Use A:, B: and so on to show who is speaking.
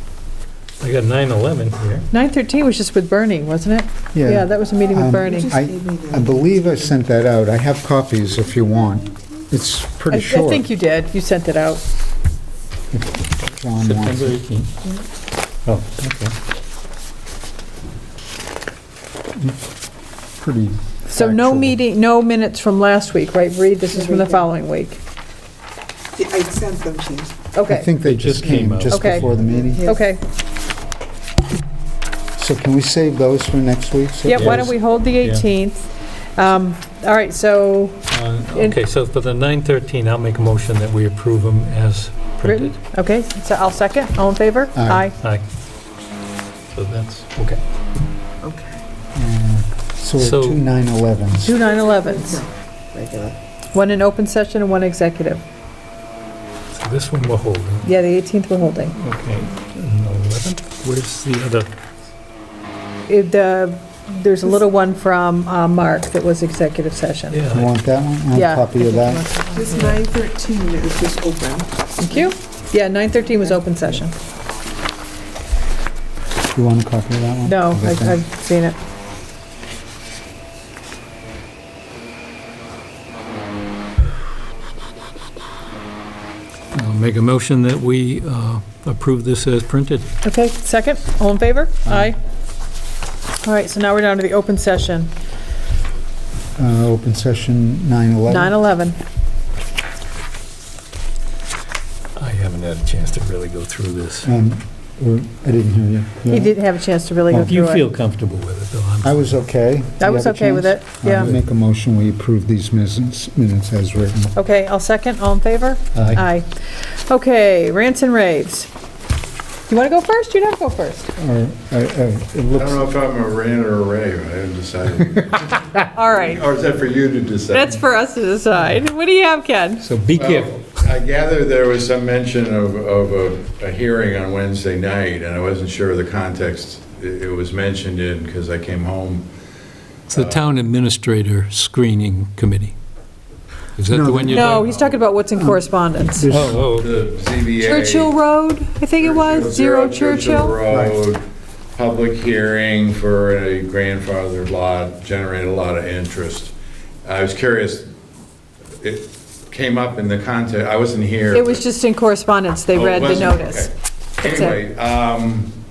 A: I got 911 here.
B: 9/13 was just with Bernie, wasn't it? Yeah, that was a meeting with
C: Um,
D: You
B: Bernie.
D: just
C: I-
D: gave me the-
C: I believe I sent that out. I have copies if you want. It's
B: I
C: pretty
B: I
C: short.
B: think you did, you sent it out.
C: John wants
A: September
C: it.
A: 18th. Oh,
C: Pretty
B: So no
C: Actual.
B: meeting, no minutes from last week, right, Bree? This is from the
D: Everything.
B: following week.
D: Yeah, I sent them to you.
C: I
B: Okay,
C: think they just came
A: out.
C: just
B: Okay.
C: before the meeting.
D: Yeah.
B: okay.
C: So can we save those for next week? so-
B: Yeah, why don't we hold the
A: Yeah.
B: 18th? Um, All right, so
A: Uh,
B: In-
A: Okay, so for the 913, I'll make a motion that we approve them as
B: written,
A: printed.
B: okay, so I'll second, all in favor?
C: Aye.
A: Aye. So that's, okay.
D: Okay.
C: Uh, So we're
A: So-
C: two 9/11s.
B: Two 9/11s,
D: Regular.
B: one in open session and one executive.
A: So this one we're holding.
B: Yeah, the 18th we're holding.
A: Okay. And 11, where's the other?
B: It, uh, There's a little one from uh, Mark that was executive session.
C: You
A: Yeah,
C: want that one? I have
B: Yeah.
C: a copy of that.
D: This nine thirteen is just open.
B: Thank you. Yeah, 9:13 was open session.
C: You want a copy of that one?
B: No,
C: Okay,
B: I've
C: thank-
B: I've seen it.
A: I'll make a motion that we uh, approve this as printed.
B: Okay, second, all in favor? Aye. All right, so now we're down to the open session,
C: Uh, Open session 9/11.
B: 9/11.
A: I haven't had a chance to really go through this.
C: Um, or- I didn't hear you.
B: He
C: Yeah.
B: didn't have a chance to really go
A: If you
B: through
A: feel
B: it.
A: comfortable with it, though, I'm...
C: I was okay.
B: I
C: You
B: was
C: have a
B: okay with
C: chance? Uh-huh.
B: it,
C: I'll
B: yeah.
C: Make a motion, we approve these minutes minutes as written.
B: Okay, I'll second, all in favor? Aye. Okay, rants and raves. You want to go first? You don't have to go first.
C: Or, uh, uh, It
E: I
C: looks
E: don't know if I'm a rant or a rave, I haven't decided.
B: All right,
E: Or is that for you to decide?
B: that's for us to decide. What do you have, Ken?
A: So be
E: Well,
A: careful.
E: I gather there was some mention of, of a, a hearing on Wednesday night, and I wasn't sure of the context it it was mentioned in, because I came home.
A: It's the Town Administrator Screening Committee. Is that
C: No,
A: the one you're...
B: No,
A: talking-
B: he's talking about what's
E: Hmm.
B: in correspondence.
C: there's-
A: Oh, oh,
E: The ZBA.
B: Churchill Road, I think it was, Zero Churchill.
E: Road, public hearing for a grandfathered lot, generated a lot of interest. I was curious, it came up in the context, I wasn't here.
B: It was just in correspondence, they
E: Oh,
B: read
E: it
B: the
E: wasn't?
B: notice.
E: Okay.
B: That's it.
E: Anyway, um,